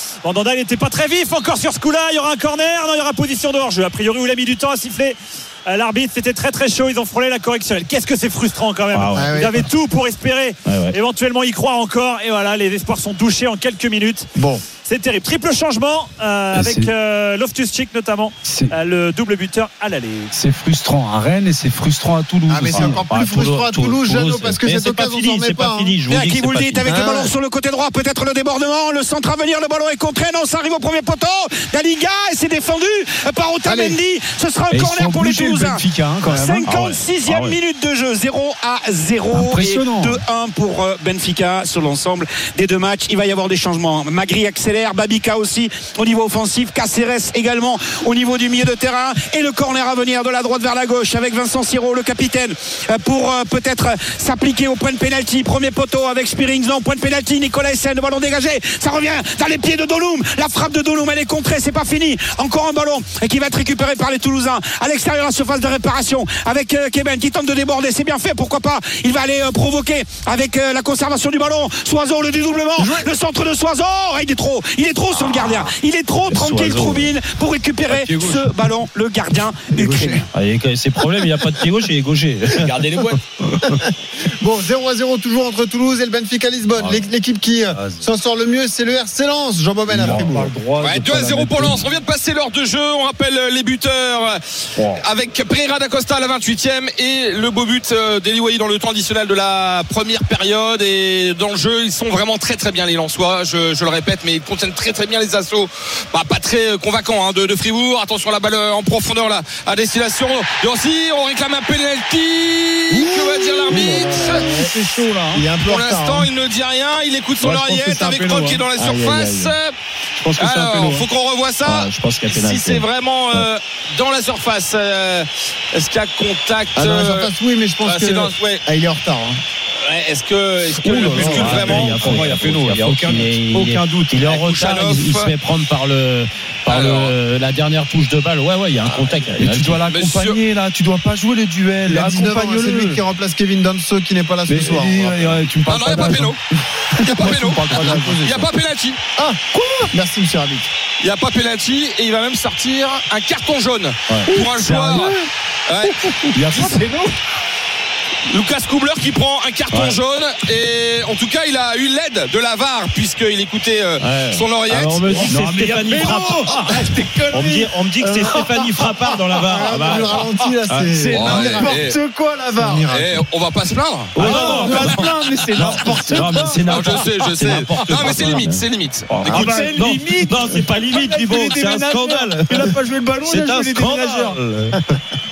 Mandanda il n'était pas très vif encore sur ce coup-là. Il y aura un corner, non, il y aura position de hors-jeu. A priori, où il a mis du temps à siffler. Euh, L'arbitre, c'était très très chaud. Ils ont frôlé la correctionnelle. Qu'est-ce que c'est frustrant quand même. Ah ouais. Ah Ils ouais. avaient tout pour espérer ouais. éventuellement y croire encore. Et voilà, les espoirs sont douchés en quelques minutes. Bon, C'est terrible. Triple changement euh, avec euh, Loftus-Cheek notamment, C'est euh, le double buteur à l'aller. c'est frustrant à Rennes et c'est frustrant à Toulouse. ah, mais c'est encore Ah, plus frustrant à Toulouse, Jeannot, parce que cette c'est pas occasion, s'en c'est met pas qui vous le fini. avec le Ah ballon sur le côté droit, peut-être le débordement, le centre à venir, le ballon est contré, non, ça arrive au premier poteau. Dalinga et c'est défendu par Otamendi. Ce sera un corner pour les Toulousains. Benfica, hein, quand même, hein. 56e Ah ouais. minute de jeu, 0 à 0 Impressionnant. et 2-1 pour euh, Benfica sur l'ensemble des deux matchs. Il va y avoir des changements. Magri accélère, Babika aussi au niveau offensif, Caceres également au niveau du milieu de terrain et le corner à venir de la droite vers la gauche avec Vincent Siro, le capitaine, euh, pour euh, peut-être euh, s'appliquer au point de pénalty. Premier poteau avec Spearings, non, point de pénalty, Nicolas Essen, le ballon dégagé, ça revient dans les pieds de Dolum. La frappe de Dolum, elle est contrée, c'est pas fini. Encore un ballon et qui va être récupéré par les Toulousains à l'extérieur de la surface de réparation avec Keben qui tente de déborder. C'est bien fait, pourquoi pas. Il va aller provoquer avec la conservation du ballon. Soiseau, le dédoublement, le centre de Soiseau. Oh, il est trop, il est trop sur le gardien. Il est trop tranquille. Troubine, pour récupérer ce ballon, le gardien ukrainien. Ah, il y a ses problèmes, il n'y a pas de pied gauche, il est gaucher. Gardez les boîtes. Bon, 0 à 0 toujours entre Toulouse et le Benfica Lisbonne. Ah. L'é- L'équipe qui euh, Ah, s'en sort le mieux, c'est le RC Lens. Jean Bobel à Fribourg. Ouais, 2 à 0 pour Lens. On vient de passer l'heure de jeu. On rappelle euh, les buteurs euh, avec Pereira d'Acosta à la 28e et le beau but d'Eliwaï dans le temps additionnel de la première période. Et dans le jeu, ils sont vraiment très très bien les Lensois. Je, je le répète, mais ils contiennent très très bien les assauts. Bah, pas très euh, convaincants hein, de, de Fribourg. Attention la balle euh, en profondeur là à destination de Rossi. On réclame un penalty. Que va dire l'arbitre C'est chaud là. hein. Il est un peu Pour retard. l'instant, hein. il ne dit rien. Il écoute son Ouais, oreillette avec Rock qui est dans la Aïe, aïe, surface. aïe. Je pense que Alors, péno. faut qu'on revoie ça. Ouais, je pense qu'il y a pénalty. si c'est vraiment euh, dans la surface, euh, est-ce qu'il y a contact Ah, dans la euh, surface, oui, mais je pense ah, que. c'est dans- ouais. Ah, il est en retard. hein. Ouais, Est-ce que, est-ce que Ouh le bouscule ouais, vraiment il y a il y a. Il y a aucun il il est- Aucun doute. Il est en Avec retard, il, il se fait prendre par le par Alors. le, la dernière touche de balle. Ouais, ouais, il y a un contact. Et tu dois l'accompagner là, tu dois pas jouer les duels. Il a 19 ans, hein, c'est lui qui remplace Kevin Danso qui n'est pas là ce Mais soir. ouais, ouais, tu me Non, parles non, il n'y a pas péno. Il n'y a pas péno. Il n'y a pas penalty. Ah, quoi? Merci, monsieur Arbitre. Il n'y a pas penalty et il va même sortir un carton jaune pour un joueur. Ouais. Il y a pas péno? Lucas Kubler qui prend un carton Ouais. jaune et en tout cas il a eu l'aide de la VAR puisqu'il écoutait euh, Ouais. son oreillette. Alors, on me dit que Non, c'est a Stéphanie. Frappard. Ah, On me dit, on me dit que c'est Stéphanie Frappard dans la VAR. Ah, Ah, bah, le ralenti, là, Ah, c'est n'importe quoi, la VAR. Eh, on va pas se plaindre. Ah, non, non, pas se plaindre, mais c'est n'importe non, mais c'est Non, n'importe je sais, je sais. Non, quoi. mais c'est limite, c'est limite. Ah, Écoute, bah, c'est non, limite. Non, c'est pas limite, Thibaut, c'est un scandale. Il a pas joué le ballon, il C'est a un joué les déménageurs.